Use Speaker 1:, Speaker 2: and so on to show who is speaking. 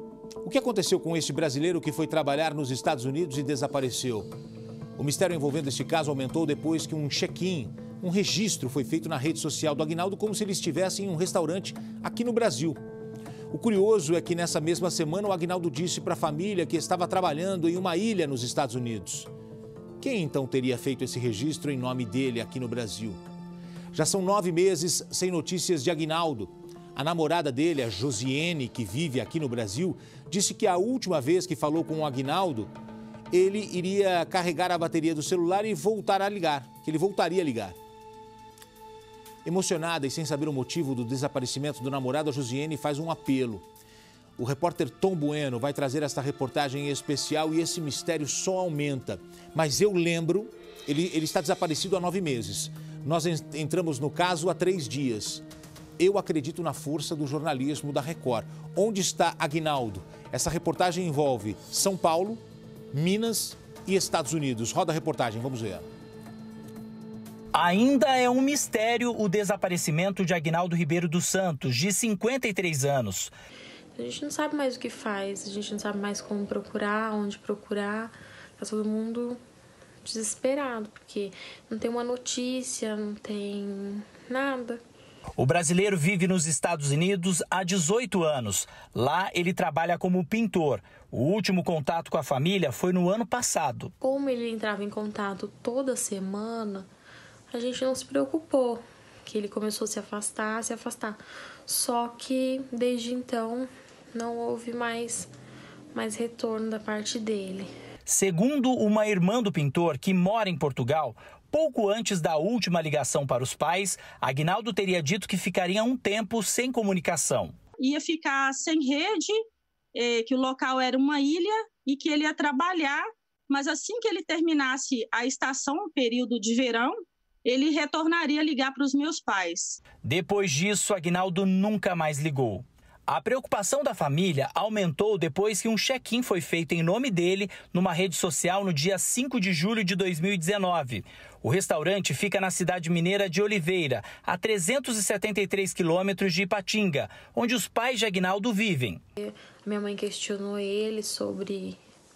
Speaker 1: O que aconteceu com este brasileiro que foi trabalhar nos Estados Unidos e desapareceu? O mistério envolvendo este caso aumentou depois que um check-in, um registro foi feito na rede social do Agnaldo como se ele estivesse em um restaurante aqui no Brasil. O curioso é que nessa mesma semana o Agnaldo disse para a família que estava trabalhando em uma ilha nos Estados Unidos. Quem então teria feito esse registro em nome dele aqui no Brasil? Já são nove meses sem notícias de Aguinaldo. A namorada dele, a Josiene, que vive aqui no Brasil, disse que a última vez que falou com o Aguinaldo, ele iria carregar a bateria do celular e voltar a ligar, que ele voltaria a ligar. Emocionada e sem saber o motivo do desaparecimento do namorado, a Josiene faz um apelo. O repórter Tom Bueno vai trazer esta reportagem especial e esse mistério só aumenta. Mas eu lembro, ele, ele está desaparecido há nove meses. Nós entramos no caso há três dias. Eu acredito na força do jornalismo da Record. Onde está Aguinaldo? Essa reportagem envolve São Paulo, Minas e Estados Unidos. Roda a reportagem, vamos ver.
Speaker 2: Ainda é um mistério o desaparecimento de Agnaldo Ribeiro dos Santos, de 53 anos.
Speaker 3: A gente não sabe mais o que faz, a gente não sabe mais como procurar, onde procurar. Tá todo mundo desesperado, porque não tem uma notícia, não tem nada.
Speaker 2: O brasileiro vive nos Estados Unidos há 18 anos. Lá ele trabalha como pintor. O último contato com a família foi no ano passado.
Speaker 3: Como ele entrava em contato toda semana, a gente não se preocupou. Que ele começou a se afastar, se afastar. Só que desde então não houve mais, mais retorno da parte dele.
Speaker 2: Segundo uma irmã do pintor que mora em Portugal, pouco antes da última ligação para os pais, Agnaldo teria dito que ficaria um tempo sem comunicação.
Speaker 4: Ia ficar sem rede, eh, que o local era uma ilha e que ele ia trabalhar, mas assim que ele terminasse a estação, o período de verão, ele retornaria a ligar para os meus pais.
Speaker 2: Depois disso, Agnaldo nunca mais ligou. A preocupação da família aumentou depois que um check-in foi feito em nome dele numa rede social no dia 5 de julho de 2019. O restaurante fica na cidade mineira de Oliveira, a 373 quilômetros de Ipatinga, onde os pais de Agnaldo vivem.
Speaker 3: Minha mãe questionou ele sobre,